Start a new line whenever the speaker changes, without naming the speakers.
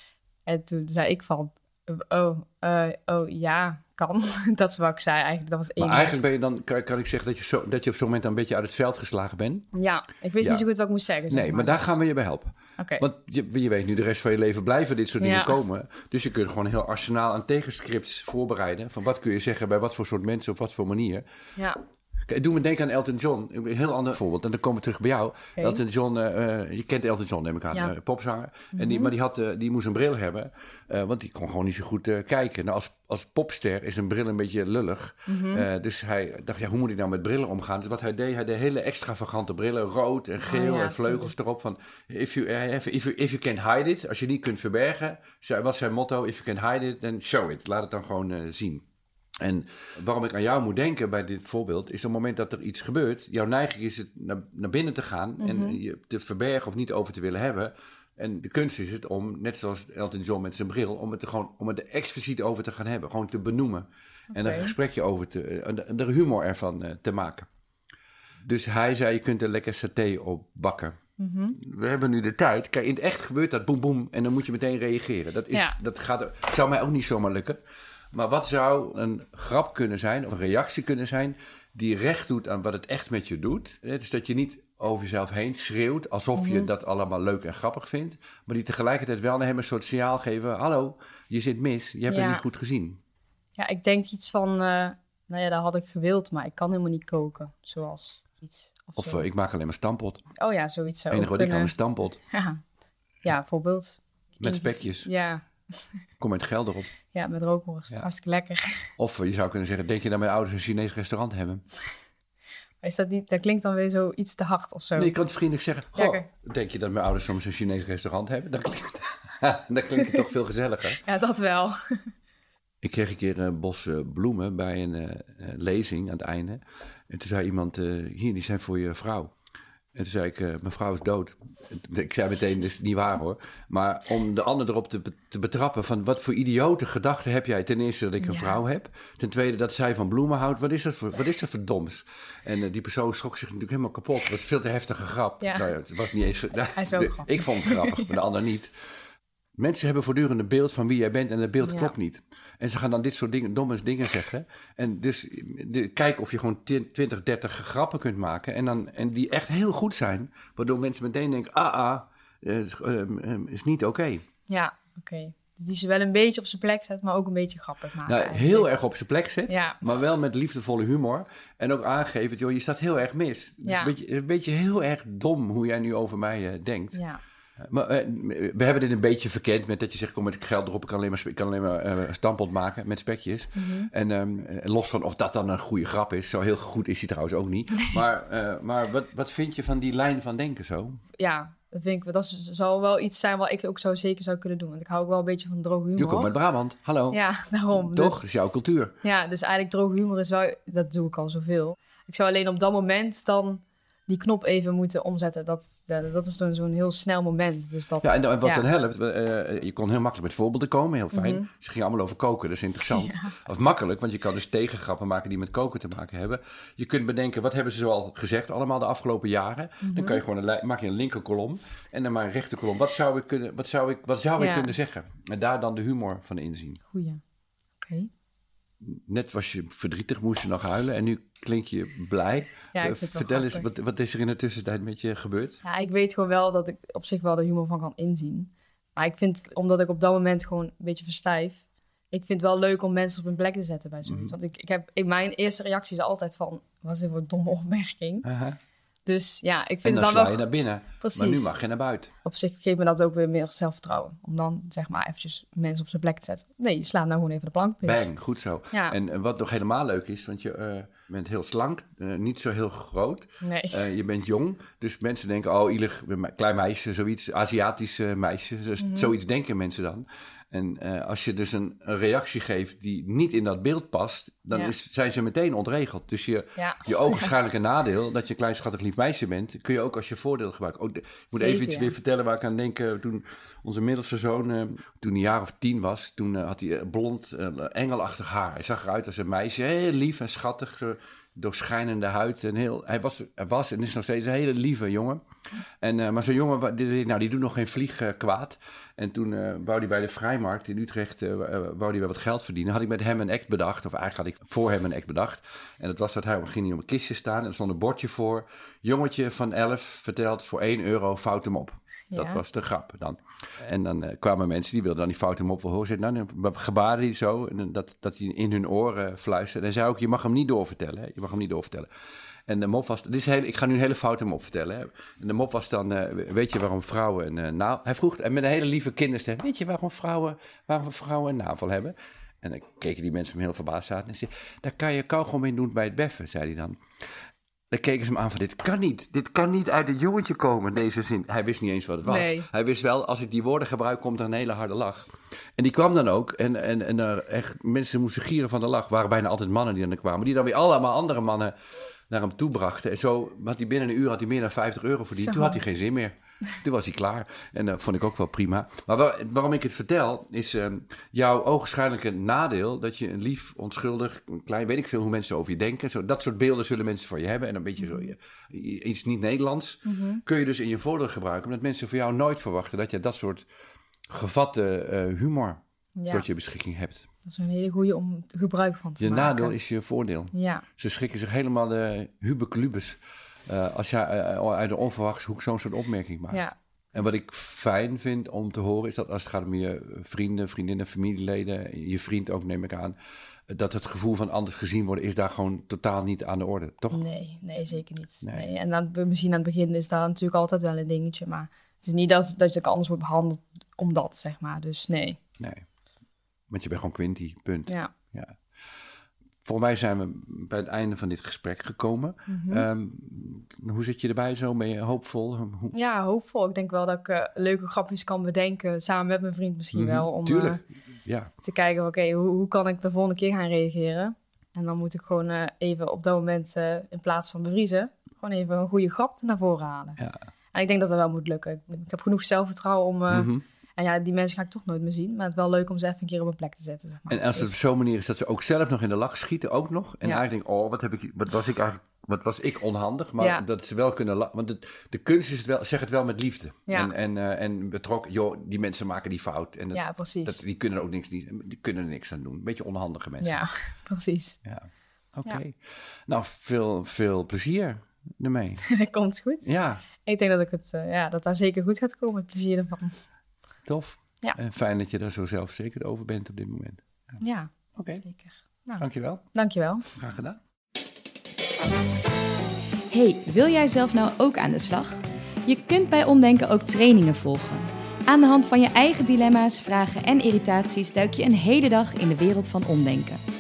En toen zei ik van, oh, eh, oh ja, kan. dat is wat ik zei eigenlijk. Dat was één.
Maar eigenlijk ben je dan, kan, kan ik zeggen dat je, zo, dat je op zo'n moment een beetje uit het veld geslagen bent?
Ja, ik wist
Ja.
niet zo goed wat ik moest zeggen. zeg
Nee, maar daar gaan we je bij helpen. Want je, je weet nu, de rest van je leven blijven dit soort dingen komen. Dus je kunt gewoon een heel arsenaal aan tegenscripts voorbereiden. Van wat kun je zeggen bij wat voor soort mensen, op wat voor manier.
ja.
Kijk, doe me denken aan Elton John. Een heel ander voorbeeld. En dan komen we terug bij jou. Elton John, eh, eh, je kent Elton John, neem ik aan,
Ja. Mhm.
eh, popzanger. en die, maar die, had, die moest een bril hebben, want die kon gewoon niet zo goed kijken. Nou, als, als popster is een bril een beetje lullig.
Mhm.
Dus hij dacht, ja, hoe moet ik nou met brillen omgaan? Dus wat hij deed, hij deed hele extravagante brillen, rood en geel
Oh ja,
en vleugels erop. Van, if you, if, you, if you can hide it, als je niet kunt verbergen, was zijn motto, if you can hide it, then show it. Laat het dan gewoon zien. En waarom ik aan jou moet denken bij dit voorbeeld, is op het moment dat er iets gebeurt, jouw neiging is het naar, naar binnen te gaan en je te verbergen of niet over te willen hebben. En de kunst is het om, net zoals Elton John met zijn bril, om het er gewoon om het er expliciet over te gaan hebben. Gewoon te benoemen. En er een
gesprekje
over te, en de humor ervan eh, te maken. Dus hij zei, je kunt er lekker saté op bakken.
Mhm.
We hebben nu de tijd. Kijk, in het echt gebeurt dat boem boem en dan moet je meteen reageren. Dat, is,
Ja.
dat gaat, zou mij ook niet zomaar lukken. Maar wat zou een grap kunnen zijn, of een reactie kunnen zijn, die recht doet aan wat het echt met je doet? Dus dat je niet over jezelf heen schreeuwt, alsof je dat allemaal leuk en grappig vindt. Maar die tegelijkertijd wel naar hem een soort signaal geven. Hallo, je zit mis, je hebt
Ja.
het niet goed gezien.
Ja, ik denk iets van, eh, nou ja, dat had ik gewild, maar ik kan helemaal niet koken. Zoals iets. Of,
Of
zo.
eh, ik maak alleen maar stampot.
oh ja, zoiets zou
Het enige wat ik kan
kunnen.
is stampot.
Ja. ja, bijvoorbeeld.
Met spekjes.
Ja,
Kom uit geld erop.
ja met rookworst.
Ja.
Hartstikke lekker.
Of je zou kunnen zeggen, denk je dat mijn ouders een Chinees restaurant hebben?
Maar is dat niet, dat klinkt dan weer zo iets te hard of zo.
Nee, je kan het vriendelijk zeggen. Goh, denk je dat mijn ouders soms een Chinees restaurant hebben? Dan klinkt, dan klinkt het toch veel gezelliger.
Ja, dat wel.
Ik kreeg een keer een bos eh, bloemen bij een eh, eh, lezing aan het einde. En toen zei iemand, hier, die zijn voor je vrouw. En toen zei ik, eh, mijn vrouw is dood. Ik zei meteen, dat is niet waar hoor. Maar om de ander erop te, te betrappen van wat voor idiote gedachten heb jij? Ten eerste dat ik een
Ja.
vrouw heb. Ten tweede dat zij van bloemen houdt. Wat is dat voor, wat is dat voor doms? En eh, die persoon schrok zich natuurlijk helemaal kapot. Dat was een veel te heftige grap.
Ja.
Nou het was niet eens...
Hij is ook
de-
grappig.
ik vond het grappig, maar de ander niet. Mensen hebben voortdurend een beeld van wie jij bent en dat beeld
Ja.
klopt niet. En ze gaan dan dit soort dingen, domme dingen zeggen. En dus de, kijk of je gewoon 10, 20, 30 grappen kunt maken. En, dan, en die echt heel goed zijn. Waardoor mensen meteen denken, ah ah, eh, is, eh, eh, is niet oké.
Ja, oké. Die ze wel een beetje op zijn plek zet, maar ook een beetje grappig maken.
Nou,
eigenlijk.
heel erg op zijn plek.
Ja.
Maar wel met liefdevolle humor. En ook aangeven, joh, je staat heel erg mis. Het is
Ja.
een, beetje, een beetje heel erg dom hoe jij nu over mij eh, denkt.
Ja,
Maar eh, we hebben dit een beetje verkend met dat je zegt: kom met geld erop, ik kan alleen maar, ik kan alleen maar eh, stampot maken met spekjes.
Mhm.
En ehm, eh, los van of dat dan een goede grap is, zo heel goed is hij trouwens ook niet. Maar, eh, maar wat, wat vind je van die lijn van denken zo?
ja dat vind ik, dat zal wel iets zijn wat ik ook zo zeker zou kunnen doen. Want ik hou ook wel een beetje van droge humor.
Je komt uit Brabant, hallo.
Ja, daarom.
Toch?
Dus,
Dat is jouw cultuur.
ja, dus eigenlijk droge humor is wel, dat doe ik al zoveel. Ik zou alleen op dat moment dan die knop even moeten omzetten. Dat, dat, is dan zo'n heel snel moment. Dus dat,
Ja, en, wat
ja.
dan helpt, eh, je kon heel makkelijk met voorbeelden komen, heel fijn.
Mhm.
Ze gingen allemaal over koken, dat is interessant. Of makkelijk, want je kan dus tegengrappen maken die met koken te maken hebben. Je kunt bedenken, wat hebben ze zoal gezegd allemaal de afgelopen jaren?
Mhm.
Dan kan je gewoon een, maak je een linkerkolom en dan maar een rechterkolom. Wat zou ik kunnen, wat zou ik, wat zou ik
Ja.
kunnen zeggen? En daar dan de humor van inzien.
Goeie. Oké.
Net was je verdrietig, moest je nog huilen en nu klink je blij.
Ja,
Eh, Vertel eens, wat, wat is er in de tussentijd met je gebeurd?
Ja, ik weet gewoon wel dat ik op zich wel de humor van kan inzien. Maar ik vind, omdat ik op dat moment gewoon een beetje verstijf... Ik vind het wel leuk om mensen op hun plek te zetten bij zoiets. Want ik, ik heb, ik, mijn eerste reactie is altijd van... Wat is dit voor een domme opmerking? Dus ja, ik
En
vind
dan
het
sla je
wel...
naar binnen.
Precies.
Maar nu mag je naar buiten.
Op zich geeft me dat ook weer meer zelfvertrouwen. Om dan zeg maar eventjes mensen op zijn plek te zetten. Nee, je slaat nou gewoon even de plank.
Bang, goed zo.
Ja.
En, wat nog helemaal leuk is, want je eh, bent heel slank, eh, niet zo heel groot.
Nee.
Eh, je bent jong, dus mensen denken, oh, ielig, klein meisje, zoiets, Aziatisch eh, meisje. Dus. Zoiets denken mensen dan. En eh, als je dus een, een reactie geeft die niet in dat beeld past, dan
Ja.
is, zijn ze meteen ontregeld. Dus je,
Ja.
je ogenschijnlijke nadeel, dat je een klein schattig lief meisje bent, kun je ook als je voordeel gebruiken. Ook de- ik moet
Zeker,
even iets weer vertellen waar ik aan denk. eh, toen onze middelste zoon, eh, toen hij een jaar of tien was, toen had hij blond, engelachtig haar. Hij zag eruit als een meisje, heel lief en schattig, doorschijnende huid. En heel, hij, was, was en is nog steeds een hele lieve jongen. En, eh, maar zo'n jongen, die, nou, die doet nog geen vlieg eh, kwaad. En toen eh wou hij bij de Vrijmarkt in Utrecht, wou hij wat geld verdienen. Had ik met hem een act bedacht, of eigenlijk had ik voor hem een act bedacht. En dat was dat hij ging hij op een kistje staan en er stond een bordje voor. Jongetje van 11 vertelt voor 1 euro fout hem op. Dat
Ja.
was de grap dan. En dan eh, kwamen mensen die wilden dan die fout hem op wel horen. Zeiden, Nou, dan gebaarde hij zo, en dat, dat hij in hun oren fluisterde. En zei ook, je mag hem niet doorvertellen. Hè? Je mag hem niet doorvertellen. En de mop was, dit is heel, ik ga nu een hele foute mop vertellen. Hè? En de mop was dan, eh, weet je waarom vrouwen een eh, navel... Hij vroeg, en met een hele lieve kinderstem, weet je waarom vrouwen, waarom vrouwen een navel hebben? En dan keken die mensen hem heel verbaasd aan. En zei, daar kan je kauwgom in doen bij het beffen, zei hij dan. Dan keken ze hem aan van, dit kan niet. Dit kan niet uit het jongetje komen, deze zin. Hij wist niet eens wat het was.
Nee.
Hij wist wel, als ik die woorden gebruik, komt er een hele harde lach. En die kwam dan ook. En, en, en er echt, mensen moesten gieren van de lach. waren bijna altijd mannen die dan kwamen. Die dan weer allemaal andere mannen naar hem toe brachten. En zo had hij binnen een uur had hij meer dan 50 euro verdiend. Toen had hij geen zin meer. Toen was hij klaar. En dat vond ik ook wel prima. Maar waar- waarom ik het vertel, is ehm, jouw ogenschijnlijke nadeel... dat je een lief, onschuldig, een klein... weet ik veel hoe mensen over je denken. Zo, dat soort beelden zullen mensen van je hebben. En een beetje zo, je- iets niet Nederlands... kun je dus in je voordeel gebruiken... omdat mensen van jou nooit verwachten... dat je dat soort gevatte eh, humor
Ja,
tot je beschikking hebt.
Dat is een hele goede om gebruik van te
Je
maken.
nadeel is je voordeel.
Ja,
Ze schrikken zich helemaal de hubeklubes... eh als jij eh, uit de onverwachts hoek zo'n soort opmerking maakt.
ja,
En wat ik fijn vind om te horen is dat als het gaat om je vrienden, vriendinnen, familieleden, je vriend ook neem ik aan, dat het gevoel van anders gezien worden is daar gewoon totaal niet aan de orde, toch?
nee, nee, zeker niet.
Nee.
Nee. En het- misschien aan het begin is daar natuurlijk altijd wel een dingetje, maar het is niet dat, dat je anders wordt behandeld omdat, zeg maar. Dus nee,
Nee. Want je bent gewoon Quinty, punt.
ja.
Ja. Volgens mij zijn we bij het einde van dit gesprek gekomen.
Mhm.
Ehm, hoe zit je erbij zo? Ben je hoopvol? Hoe-
Ja, hoopvol. Ik denk wel dat ik eh, leuke grapjes kan bedenken, samen met mijn vriend misschien
Mhm,
wel, om
Tuurlijk.
eh,
Ja,
te kijken, oké, hoe, hoe kan ik de volgende keer gaan reageren? En dan moet ik gewoon eh, even op dat moment, in plaats van bevriezen, gewoon even een goede grap naar voren halen.
Ja.
En ik denk dat dat wel moet lukken. Ik, ik heb genoeg zelfvertrouwen om...
Mhm.
En ja, die mensen ga ik toch nooit meer zien. Maar het is wel leuk om ze even een keer op een plek te zetten, zeg maar.
En als het op zo'n manier is dat ze ook zelf nog in de lach schieten, ook nog. En
Ja.
eigenlijk denk oh, wat, heb ik, wat was ik eigenlijk, wat was ik onhandig. Maar
Ja.
dat ze wel kunnen lachen. Want het, de kunst is het wel, zeg het wel met liefde.
Ja.
En, en, eh, en betrokken, joh, die mensen maken die fout. En dat,
ja, precies.
dat, die kunnen er ook niks, die, die kunnen er niks aan doen. Beetje onhandige mensen.
Ja, precies.
Ja. Oké. Nou, veel, veel plezier ermee.
dat komt goed.
Ja,
Ik denk dat, ik het, eh, ja, dat daar zeker goed gaat komen. Het plezier ervan.
Tof.
Ja.
En fijn dat je daar zo zelfverzekerd over bent op dit moment.
Ja,
Oké,
zeker. Nou,
dankjewel.
dankjewel.
Graag gedaan.
Hey, wil jij zelf nou ook aan de slag? Je kunt bij Omdenken ook trainingen volgen. Aan de hand van je eigen dilemma's, vragen en irritaties duik je een hele dag in de wereld van omdenken.